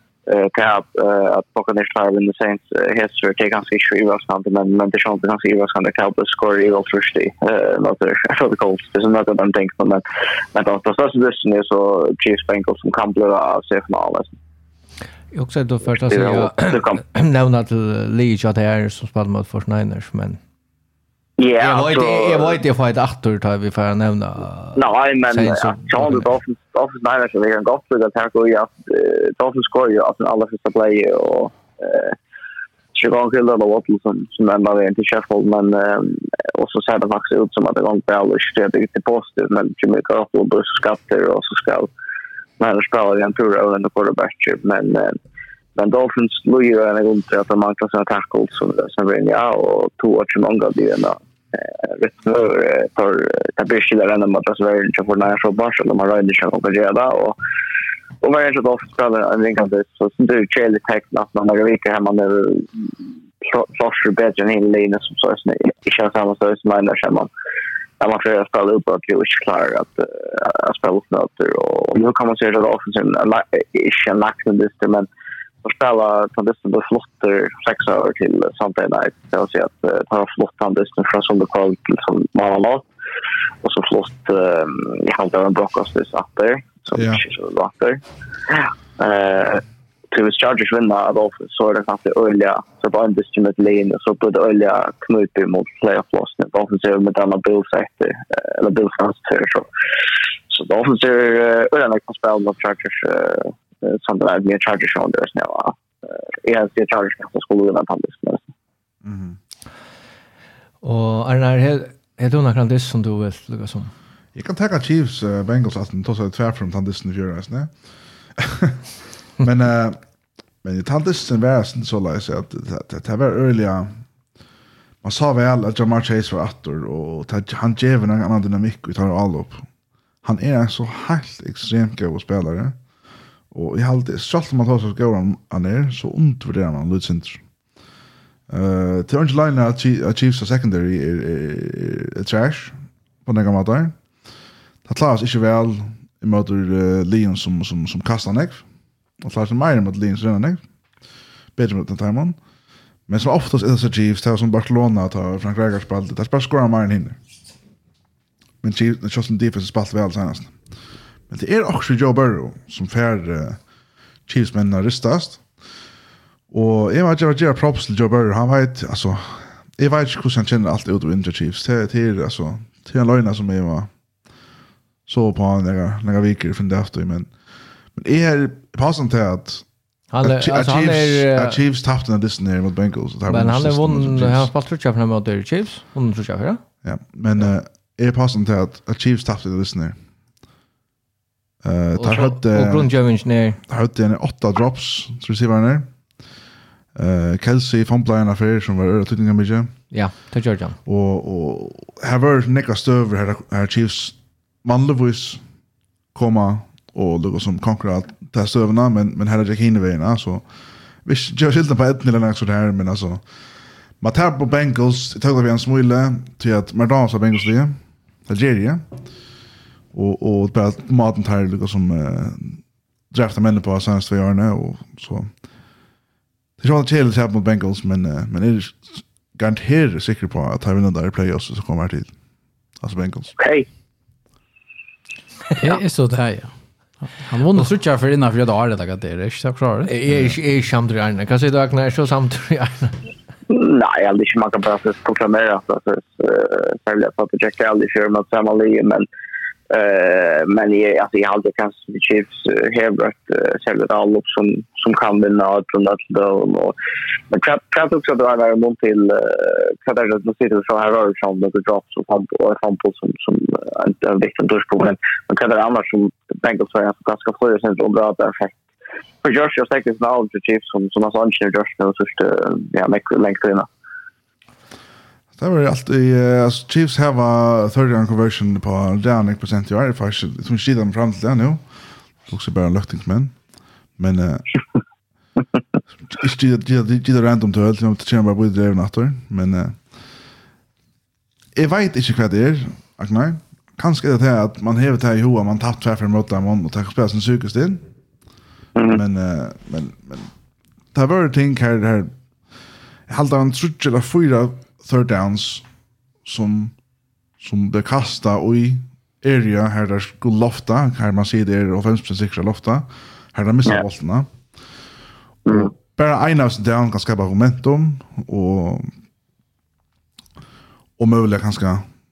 eh tab att plocka ner Star in the Saints history det ganska skriva sant men men det känns ganska skriva sant att Cowboys score i all första eh något där för the Colts det är något att man på men men då så så det är så Chiefs Bengals som kan bli av sig från alla Jag också då först att jag nämna till Lee att det är som spelar mot 49ers men Ja, jag vet inte, jag vet inte för ett åttor tar vi för att nämna. Nej, men Sean det då då nej men så vi kan gå för det här går ju att då så ska ju att alla första play och eh så går det då vad som som ändå är til Sheffield men och så ser det faktisk ut som at det gang til alle ikke det er ikke positivt men ikke mye godt, og buss skatter og så skal men spelar igjen tur och ändå quarterback men Men Dolphins lugger en grunn til at det mangler sina tackles som, som vinner, och tog att många blir en av Eh, retnur eh, tar eh, tabishi där ända mot oss världen så får nära så bars och de har röjde sig och reda och och varje så ofta spelar en liggande så som du tjäl i texten att man har viker hemma nu slåss bättre än hela linjen som så är det känns samma stöd som man där man när man försöker spela upp att vi inte klarar att, att spela upp nöter och nu kan man se att det är offensivt inte en nackdel men får spela De spelar Tandisten flotter sex över till Sunday night. Det vill säga att eh, uh, de flott Tandisten från Sunderkvall till som Malalag. Och så flott eh, um, i halvdelen Brockostis efter, som yeah. Kishu efter. Uh, Hvis Chargers vinner Adolphus, så er det kanskje Ølja, så bare en distrikt linje, så burde Ølja knupe mot playoff-låsene. Dolphins er med denna Bills eh, eller Bills hans så. Så Dolphins er Ølja kan spille mot Chargers som det är det er där ja. va. Jag ser som skulle skolan och pandis. Mhm. Och Arnar är det några kandis som du vil lägga som? Jag kan ta Chiefs uh, Bengals att ta sig tvärfrån tandisten i fjöras, nej. men uh, men tandisten var så läs att det var earlier man sa väl att Jamar Chase var attor och han gav en annan dynamik och tar all upp. Han är så helt extremt god spelare. Og jeg halte, stralt man tar seg skåren han er, så undervurderer man Lutsinter. Uh, til Orange Line at Chiefs og secondary er, er, er, trash på den gamle der. Det klarer ikke vel i møter uh, Leon som, som, som kastar nekv. Det klarer seg mer mot Leon som renner nekv. Bedre mot den timen. Men som oftast er det så Chiefs, det er som Barcelona tar Frank Rægars spalt, det er bare skåren mer enn hinner. Men Chiefs, det er sånn defense spalt vel senest. Mm. Men det er også Joe Burrow som fer uh, Chiefs-mennene ristast. Og jeg vet ikke hva gjør props til Joe Burrow. Han vet, altså, jeg vet ikke hvordan han kjenner alt ut av India Chiefs. Det det er, altså, det er en løgna som jeg var så på han når jeg viker fra det efter, men, men jeg er passende til at Han är alltså han är Chiefs tappade den disten här mot Bengals. Men han har vunnit han har spelat trutcha för mot Chiefs, vunnit trutcha för. Ja, Ja, men eh är passande till att Chiefs tappade den disten här tar der hadde... Og grunnjøvingen er? Tar hadde en åtta drops, så du sier hva han Uh, Kelsey fomplade en affær som var øra tydninga mykje. Ja, det gjør han. Og, og her var nekka støver her, her Chiefs vanligvis komma og lukka som konkurra där støvna, men, men her er Jack Hineveien, alltså. Vis jag skilta på ett eller något så här men alltså. Man tar på Bengals, det tar vi en smule till att Mardans har Bengals det. Algeria. ja og og bara maten tar liksom som eh, drafta männen på senaste två åren och så det är ju chill att mot Bengals men uh, men det är garanterat säker på att han vinner där playoffs så kommer till alltså Bengals. Okej. Det är så det här ja. Han vann och sucha för innan för jag har det där det är inte så klart. Är är Shamdri Arne. Kan se då när så Shamdri Arne. Nej, jag vill inte man kan bara så proklamera att så så så jag får checka aldrig för med Samalien men Eh men jag alltså jag hade kanske the Chiefs Herbert själva all upp som som kan vinna och från att då och men kan kan också dra vara mot till kan det då sitter så här rör som det drops och pump och pump som som inte är viktigt då men men kan det annars som Bengals så jag ganska flyr sen och bra där effekt för Josh jag säkert snabbt Chiefs som som har sån Josh nu så ja mycket längre innan. Det var allt i alltså Chiefs hava third down conversion på down procent i år faktiskt som skidar dem fram till det nu. Tog sig bara löktingsmän. Men eh det det random till öl till chamber bara det även åter. Men eh jag vet inte vad det är. Ak. Kanske det här att man hevet här i hoa man tappt tvärför mot dem och tar spela sin psykiskt in. Men men men det var ting här här halda en trutch eller fyra third downs som som det kasta och i area här där skulle lofta, här man ser det är offensivt säkra lofta. Här där missar bollarna. Mm. Bara en av down kan skapa momentum och och möjligen kanske